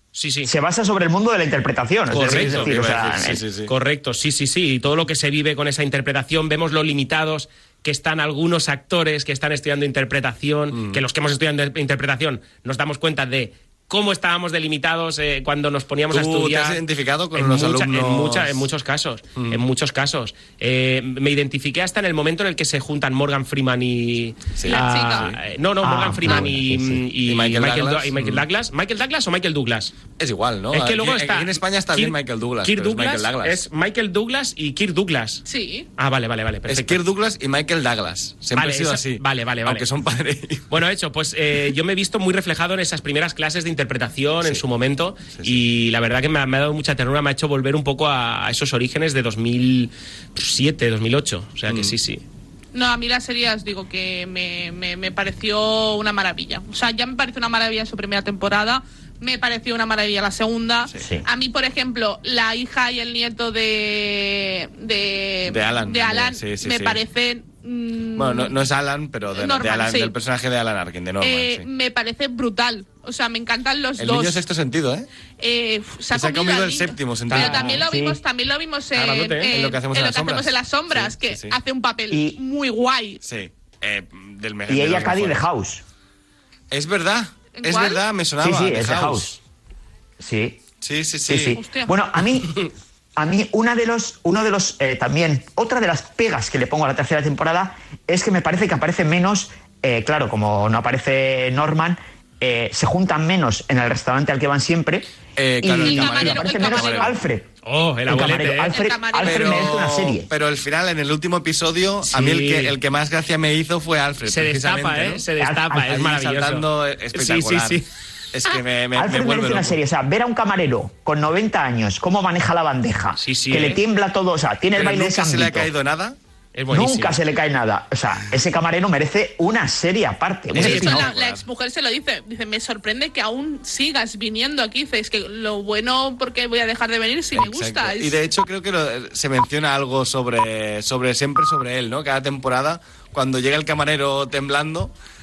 Sí, sí. se basa sobre el mundo de la interpretación. es decir- es Correcto, decir, iba o a sea, decir, sí, sí, sí. Correcto, sí, sí, sí. Y todo lo que se vive con esa interpretación, vemos lo limitados que están algunos actores que están estudiando interpretación, Mm. que los que hemos estudiado inter- interpretación nos damos cuenta de cómo estábamos delimitados eh, cuando nos poníamos a ¿Tú te estudiar. has identificado con En los en alumnos? Mm. mucha- en muchos casos, en muchos casos. Eh, me identifiqué hasta en el momento en el que se juntan Morgan Freeman y... Sí. La Ah, chica. eh, no, no, Ah, Morgan Freeman bueno, y, sí, sí. y Y Michael Douglas. Du- y Michael Mm. Douglas. ¿Michael Douglas o Michael Douglas? Es igual, ¿no? Es que Aquí- luego aquí está. en España está Kirk- bien Michael Douglas. Kirk pero es Douglas Michael Douglas. es Michael Douglas y Kirk Douglas. Sí. Ah, vale, vale, vale. Es Perfecto. Kirk Douglas y Michael Douglas. Siempre Vale, ha sido esa- así. vale, vale, vale. Aunque son padres. Bueno, hecho, pues eh, yo me he visto muy reflejado en esas primeras clases de interpretación en su momento y la verdad que me ha, me ha dado mucha ternura, me ha hecho volver un poco a, a esos orígenes de 2007, 2008. O Mm. sea que sí, sí. No, a mí las series digo que me, me- me pareció una maravilla. O sea, ya me pareció una maravilla en su primera temporada, me pareció una maravilla la segunda. Sí. A mí, por ejemplo, la hija y el nieto de. de, De Alan. Sí, sí, me sí. parecen. mm, Bueno, no, no es Alan, pero de, de Norman, Alan- sí. del personaje de Alan Arkin, de Norman. eh, sí. Me parece brutal. O sea, me encantan los El dos. niño es sexto sentido, ¿eh? Eh, f- se, ha Se ha comido, comido al niño. el séptimo sentido. Pero también lo Ah, Sí. vimos, también lo vimos en, Grandote, ¿eh? En lo que hacemos en las hacemos sombras. en las sombras, Sí, que sí, sí. hace un papel Y- muy guay. Sí. Eh, del me- y de ella los Cady de mejores. House. Es verdad. ¿En Es cuál? verdad, me sonaba. sí, sí, de es de House. Sí. Sí, sí, sí. Sí, sí. Hostia. Bueno, a mí, a mí una de los, uno de los eh, también, otra de las pegas que le pongo a la tercera temporada es que me parece que aparece menos, eh, claro, como no aparece Norman, eh, se juntan menos en el restaurante al que van siempre. Eh, claro, el y camarero, el aparece menos camarero. Alfred. Oh, el El abuelete. camarero, ¿eh? Alfred, El camarero. Alfred Pero, merece una serie. pero al final, en el último episodio, a mí el Sí. que, el que más gracia me hizo fue Alfred. Se destapa, precisamente, ¿eh? ¿no? Se destapa, Ahí es Ahí maravilloso. saltando, eh, espectacular. Sí, sí, sí. Es que me, me, me Alfred vuelve merece una loco. serie. O sea, ver a un camarero con 90 años cómo maneja la bandeja, Sí, sí, que ¿eh? le tiembla todo, o sea, tiene el Pero baile de nunca San se le ha Vito. caído nada. Es buenísimo. Nunca se le cae nada. O sea, ese camarero merece una serie aparte. un Es De que hecho, spin-off. no, la, claro. ex mujer se lo dice. Dice, me sorprende que aún sigas viniendo aquí. Dice, es que lo bueno, porque voy a dejar de venir si me Exacto. gusta. Es- Y de hecho creo que lo- se menciona algo sobre, sobre siempre sobre él, ¿no? Cada temporada, cuando llega el camarero temblando,